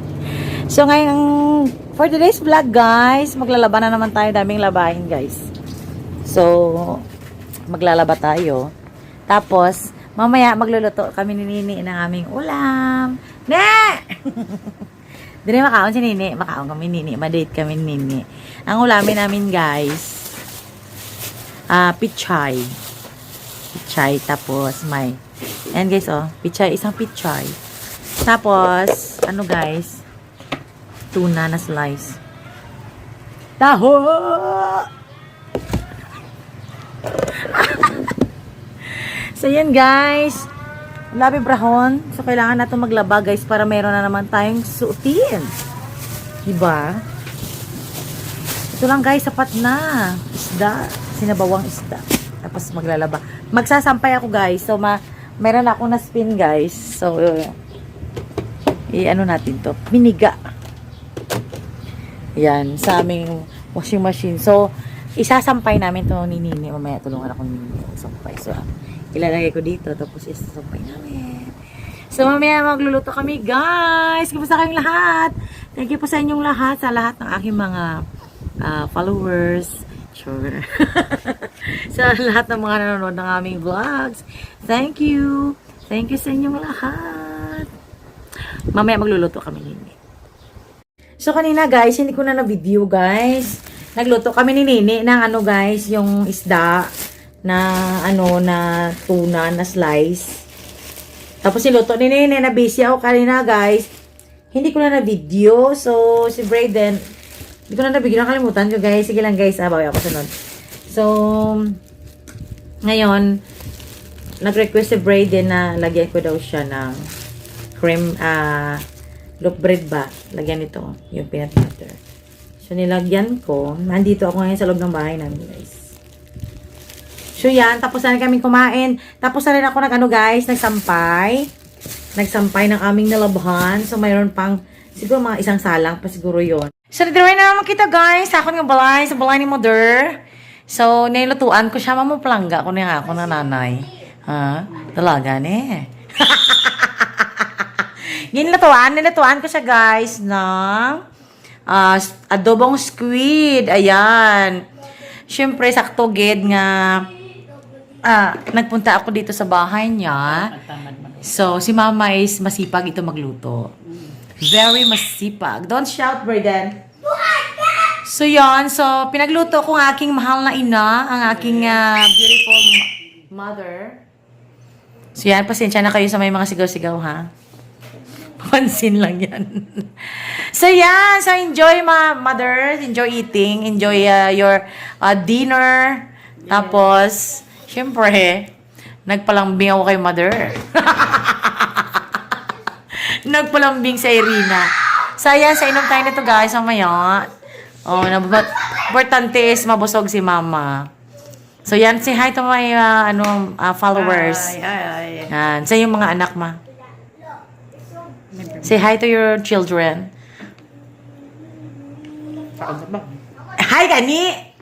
So, ngayon, for today's vlog, guys, maglalaba na naman tayo. Daming labahin, guys. So, maglalaba tayo. Tapos, mamaya, magluluto kami ni Nini ng aming ulam. Ne! Dili makaon si Nini. Makaon kami Nini. Madate kami ni Nini. Ang ulamin namin, guys, ah pichay. Pichay. Tapos, may Ayan guys, oh. Pichay. Isang pichay. Tapos, ano guys? Tuna na slice. Taho! so, yan guys. Labi brahon. So, kailangan natin maglaba guys para meron na naman tayong suotin. Diba? Ito lang guys, sapat na. Isda. Sinabawang isda. Tapos maglalaba. Magsasampay ako guys. So, ma meron ako na spin guys. So, i-ano natin to. Miniga. Yan. Sa aming washing machine. So, isasampay namin to ni Nini. Mamaya tulungan ako ni Nini. So, ilalagay ko dito. Tapos isasampay namin. So, mamaya magluluto kami, guys. Kumusta kayong lahat? Thank you po sa inyong lahat. Sa lahat ng aking mga ah, followers. Sure. sa lahat ng mga nanonood ng aming vlogs. Thank you. Thank you sa inyong lahat. Mamaya magluluto kami nini. So kanina guys, hindi ko na na-video guys. Nagluto kami ni Nini ng ano guys, yung isda na ano na tuna na slice. Tapos niluto ni Nini na busy ako kanina guys. Hindi ko na na-video. So si Brayden, hindi ko na na-video. Nakalimutan ko guys. Sige lang guys, ah, bawi ako sunod. So, ngayon, nag-request si Brayden na lagyan ko daw siya ng cream, ah, loaf bread ba? Lagyan ito, yung peanut butter. So, nilagyan ko. Nandito ako ngayon sa loob ng bahay namin, guys. So, yan. Tapos na rin kami kumain. Tapos na rin ako nag, ano, guys, nagsampay. Nagsampay ng aming nalabhan. So, mayroon pang, siguro mga isang salang pa siguro yon So, nadirawin na naman kita, guys. Sa akin ng balay, sa balay ni Mother. So, nilutuan ko siya. Mamupalangga ko niya ako na nanay. Ha? Talaga, ne? Ginlutuan, nilutuan ko siya, guys, ng ah, adobong squid. Ayan. Siyempre, sakto gid nga ah, nagpunta ako dito sa bahay niya. So, si mama is masipag ito magluto. Very masipag. Don't shout, Braden. So, yon So, pinagluto ko ang aking mahal na ina, ang aking ah, beautiful mother. So, yan. Pasensya na kayo sa may mga sigaw-sigaw, ha? Pansin lang yan. so, yan. So, enjoy, ma mother. Enjoy eating. Enjoy ah, your ah, dinner. Tapos, syempre, nagpalambing ako kay mother. Nagpalambing sa Irina. So, ayan, sa inom tayo nito, guys, mamaya. Oh, nababat. Importante is mabusog si mama. So, yan, say hi to my, ah, ano, ah, followers. Ay, ay, ay. Yan, sa yung mga anak, ma. Say hi to your children. Hi, gani!